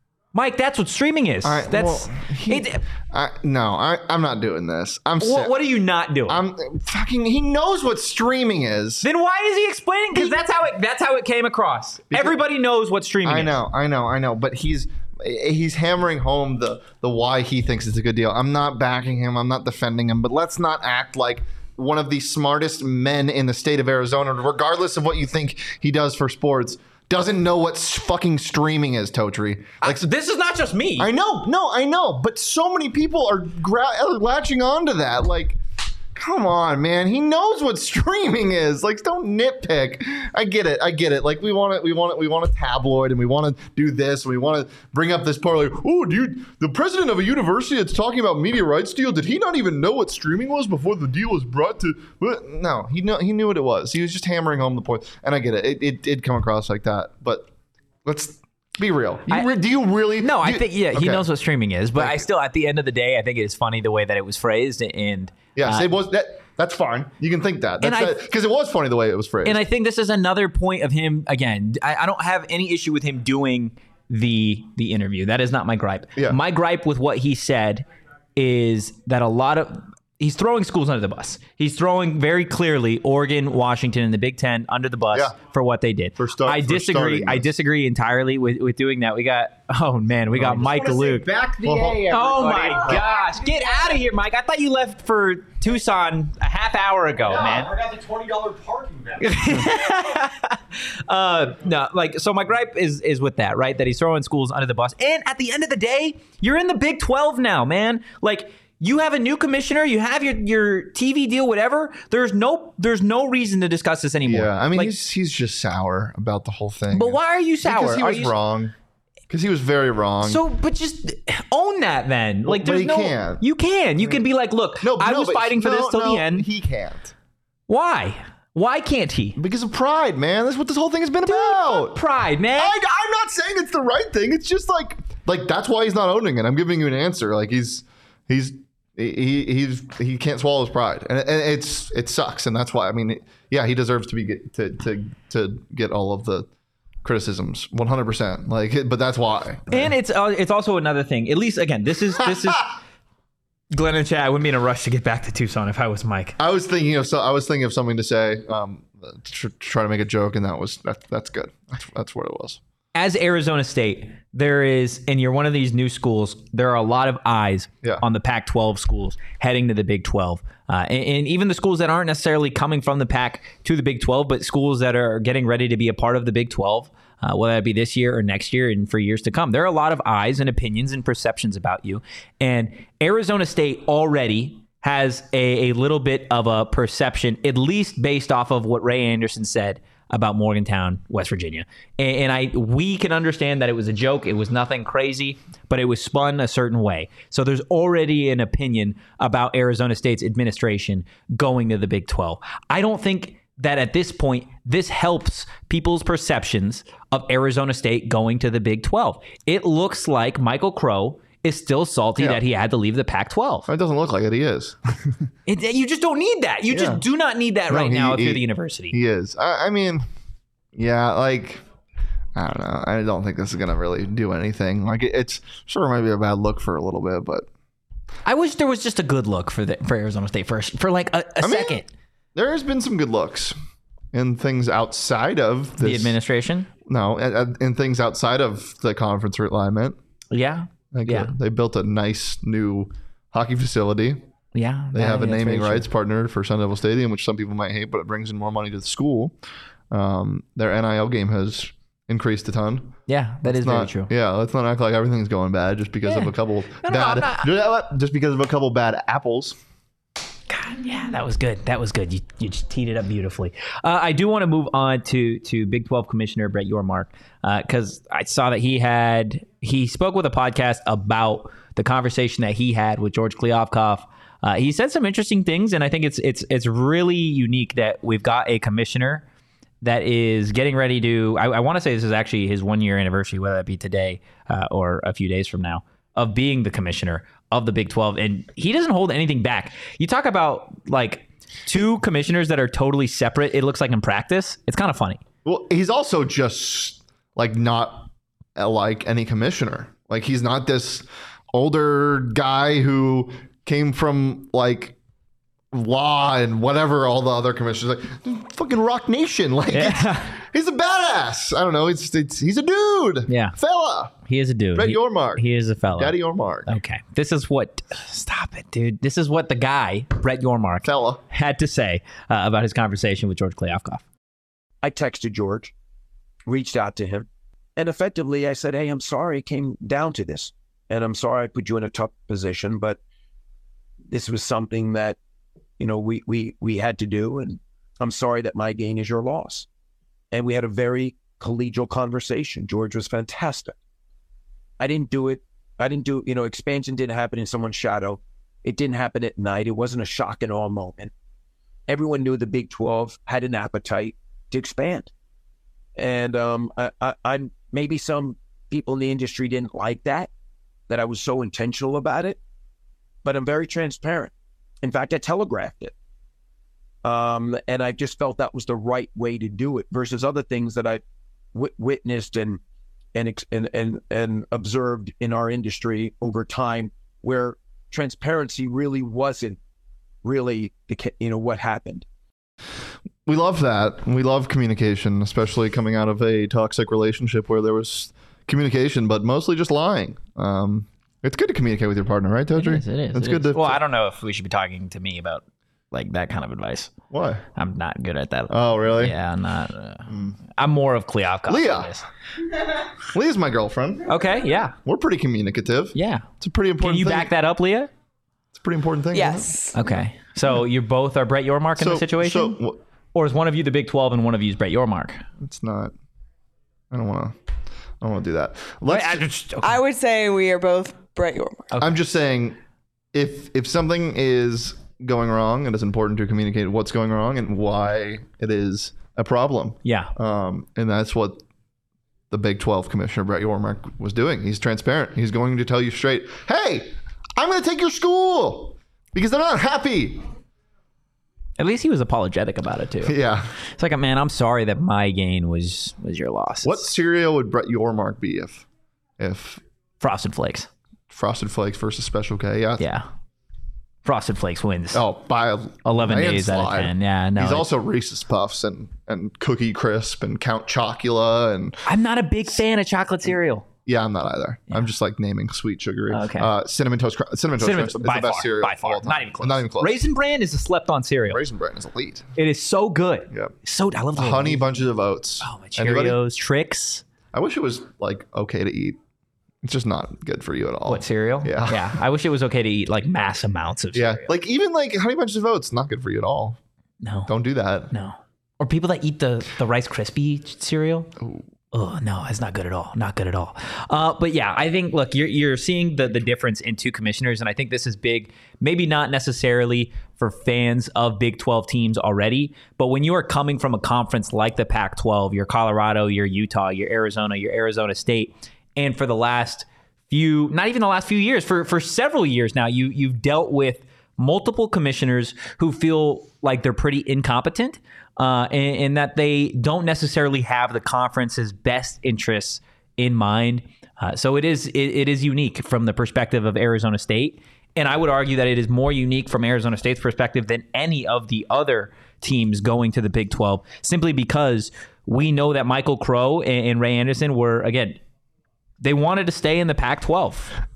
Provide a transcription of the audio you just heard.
Mike, that's what streaming is. right, that's well, he- it, I, no, I, I'm not doing this. I'm. wha- sa- what, are you not doing? I'm fucking. He knows what streaming is. then why is he explaining? Because that's how it that's how it came across. Everybody knows what streaming I is. know, I know, I know. But he's he's hammering home the the why he thinks it's a good deal. I'm not backing him. I'm not defending him. But let's not act like one of the smartest men in the state of Arizona, regardless of what you think he does for sports, doesn't know what s- fucking streaming is. Totri, like. I- This is not just me. know, no, I know, but so many people are, gra- are latching onto that. Like, come on, man, he knows what streaming is. Like, don't nitpick. I get it, I get it. Like, we want it, we want it, we want a tabloid, and we want to do this, and we want to bring up this part. Like, oh, dude, the president of a university that's talking about media rights deal. Did he not even know what streaming was before the deal was brought to? What? No, he know, he knew what it was. He was just hammering home the point, and I get it. It, it did come across like that, but let's. Be real. You I- re- do you really? No, I do- think yeah, he Okay. knows what streaming is, but I still at the end of the day, I think it is funny the way that it was phrased and Yes, it was that. That's fine. You can think that. And I- That's because it was funny the way it was phrased. and I think this is another point of him again. I, I don't have any issue with him doing the the interview. That is not my gripe. Yeah. My gripe with what he said is that a lot of he's throwing schools under the bus. He's throwing very clearly Oregon, Washington, and the Big Ten under the bus Yeah. for what they did. For sta- I for disagree. starting I this. disagree entirely with, with doing that. We got oh man, we got Mike Luke. Back the Well, A, hold- everybody. Oh my gosh! Get out of here, Mike. I thought you left for Tucson a half hour ago, man. I got the twenty dollar parking back. Uh, no, like so. My gripe is is with that, right? That he's throwing schools under the bus. And at the end of the day, you're in the Big Twelve now, man. Like you have a new commissioner, you have your your TV deal, whatever. There's no there's no reason to discuss this anymore. yeah, I mean, Like, he's he's just sour about the whole thing. but why are you sour? Because he Are was you- wrong. Because he was very wrong. So, but just own that then. Like, but there's he no. can't. You can. You can be like, look, no, I no, was but- fighting for no, this till no, the end. He can't Why? Why can't he? because of pride, man. That's what this whole thing has been about. Pride, man. I, I'm not saying it's the right thing. It's just like like that's why he's not owning it. I'm giving you an answer. Like he's he's he he's he can't swallow his pride, and, and it's it sucks, and that's why. I mean, yeah, he deserves to be get, to to to get all of the criticisms 100 percent like but that's why and it's uh, it's also another thing. At least again, this is this is Glenn and Chad. I wouldn't be in a rush to get back to Tucson if I was Mike. i was thinking of so i was thinking of something to say um to try to make a joke and that was that, that's good that's, that's what it was As Arizona State, there is, and you're one of these new schools. There are a lot of eyes Yeah. on the Pac-12 schools heading to the Big 12, uh, and, and even the schools that aren't necessarily coming from the Pac to the Big 12, but schools that are getting ready to be a part of the Big 12. Uh, whether that be this year or next year and for years to come, there are a lot of eyes and opinions and perceptions about you. And Arizona State already has a, a little bit of a perception, at least based off of what Ray Anderson said about Morgantown, West Virginia. And, and I we can understand that it was a joke, it was nothing crazy, but it was spun a certain way. So there's already an opinion about Arizona State's administration going to the Big 12. I don't think that at this point this helps people's perceptions of Arizona State going to the Big 12. It looks like Michael Crow is still salty that he had to leave the Pac 12. it doesn't look like it he is It, you just don't need that. You Yeah. just do not need that No, right he- now if you're he- the university. He is. I, I mean, yeah, like I don't know. I don't think this is gonna really do anything. Like it, it's sure might be a bad look for a little bit, but I wish there was just a good look for the, for Arizona State first for like a, a mean, second. there has been some good looks in things outside of The this. administration, no, a- a- in things outside of the conference realignment. yeah, Like Yeah. uh, they built a nice new hockey facility. yeah, They have a naming rights partner for Sun Devil Stadium, which some people might hate, but it brings in more money to the school. Um, their NIL game has increased a ton. Yeah, that is Not, very true. Yeah, let's not act like everything's going bad just because of Yeah. a couple no, no, I'm bad not- just- just because of a couple bad apples. Yeah, that was good. That was good. You, you just teed it up beautifully. Uh, I do want to move on to to Big Twelve Commissioner Brett Yormark because I saw that he had he spoke with a podcast about the conversation that he had with George Kleofkoff. Uh, he said some interesting things, and I think it's it's it's really unique that we've got a commissioner that is getting ready to. I, I want to say this is actually his one year anniversary, whether that be today uh, or a few days from now, of being the commissioner of the Big 12. And he doesn't hold anything back. You talk about like two commissioners that are totally separate, it looks like in practice. It's kind of funny. Well, he's also just like not uh, like any commissioner. Like he's not this older guy who came from like law and whatever all the other commissioners like fucking rock nation like it's- he's a badass i don't know it's, it's he's a dude Yeah. fella He is a dude. Brett he, Yormark. He uh, is a fellow. daddy Yormark, Okay. This is what, stop it, dude. This is what the guy, Brett Yormark, fella had to say uh, about his conversation with George Kleofkoff. I texted George, reached out to him, and effectively I said, Hey, I'm sorry it came down to this. And I'm sorry I put you in a tough position, but this was something that, you know, we we we had to do. And I'm sorry that my gain is your loss. And we had a very collegial conversation. George was fantastic. I didn't do it. I didn't do, you know, expansion didn't happen in someone's shadow. It didn't happen at night. It wasn't a shock and awe moment. Everyone knew the Big 12 had an appetite to expand. And um, I, I, I'm maybe some people in the industry didn't like that, that I was so intentional about it, but I'm very transparent. In fact, I telegraphed it. Um, and I just felt that was the right way to do it versus other things that I w- witnessed and, and, ex- and, and, and observed in our industry over time where transparency really wasn't really, the, ca- you know, what happened. we love that. We love communication, especially coming out of a toxic relationship where there was communication, but mostly just lying. Um, it's good to communicate with your partner, right, Dodger? It's good to. well, I don't know if we should be talking to me about like that kind of advice. Why? I'm not good at that. Oh, Mm. really? Yeah, I'm not. Uh, I'm more of Kleofkoff. Leah. than this. Leah's my girlfriend. Okay. Yeah. We're pretty communicative. Yeah. It's a pretty Can important you thing. back that up, Leah? It's a pretty important thing. isn't it? Yes. Okay. So you both are Brett Yormark in So, the So, situation, wh- or is one of you the Big Twelve and one of you is Brett Yormark? it's not. I don't want to. I don't want to do that. Let's, I just- okay. I would say we are both Brett Yormark. I'm just saying, if if something is going wrong, it is important to communicate what's going wrong and why it is a problem. yeah. Um, and that's what the Big 12 commissioner, Brett Yormark, was doing. He's transparent. He's going to tell you straight, hey, I'm going to take your school because I'm not happy. At least he was apologetic about it too. Yeah. It's like, man, I'm sorry that my gain was was your loss. What cereal would Brett Yormark be if, if Frosted Flakes? Frosted Flakes versus Special K? Yeah. Yeah. Frosted Flakes wins. Oh, by a 11 days out of landslide. 10. Yeah, no, He's it- also Reese's Puffs and, and Cookie Crisp and Count Chocula and I'm not a big fan of chocolate cereal. Yeah, I'm not either. I'm just like naming sweet sugary. Okay. Uh, cinnamon toast crunch. Cinnamon toast Cinnamon, crunch is by the best far, cereal by of all far, time. not even close. Not even close. Raisin Bran is a slept-on cereal. Raisin bran is elite. It is so good. Yep. So I love the Honey bunches of oats. Oh, my Anybody? Cheerios, tricks. I wish it was like okay to eat. It's just not good for you at all. What cereal? Yeah. yeah. I wish it was okay to eat like mass amounts of Yeah, cereal. like even like honey bunches of oats, not good for you at all. No. Don't do that. No. Or people that eat the the Rice crispy cereal. Oh no, it's not good at all. Not good at all. Uh, but yeah, I think look, you're you're seeing the the difference in two commissioners, and I think this is big. Maybe not necessarily for fans of Big Twelve teams already, but when you are coming from a conference like the Pac twelve, your Colorado, your Utah, your Arizona, your Arizona State, and for the last few not even the last few years for for several years now you you've dealt with multiple commissioners who feel like they're pretty incompetent uh, and, and that they don't necessarily have the conference's best interests in mind uh, so it is it, it is unique from the perspective of Arizona State and I would argue that it is more unique from Arizona State's perspective than any of the other teams going to the Big 12 simply because we know that Michael Crow and, and Ray Anderson were again they wanted to stay in the Pac 12.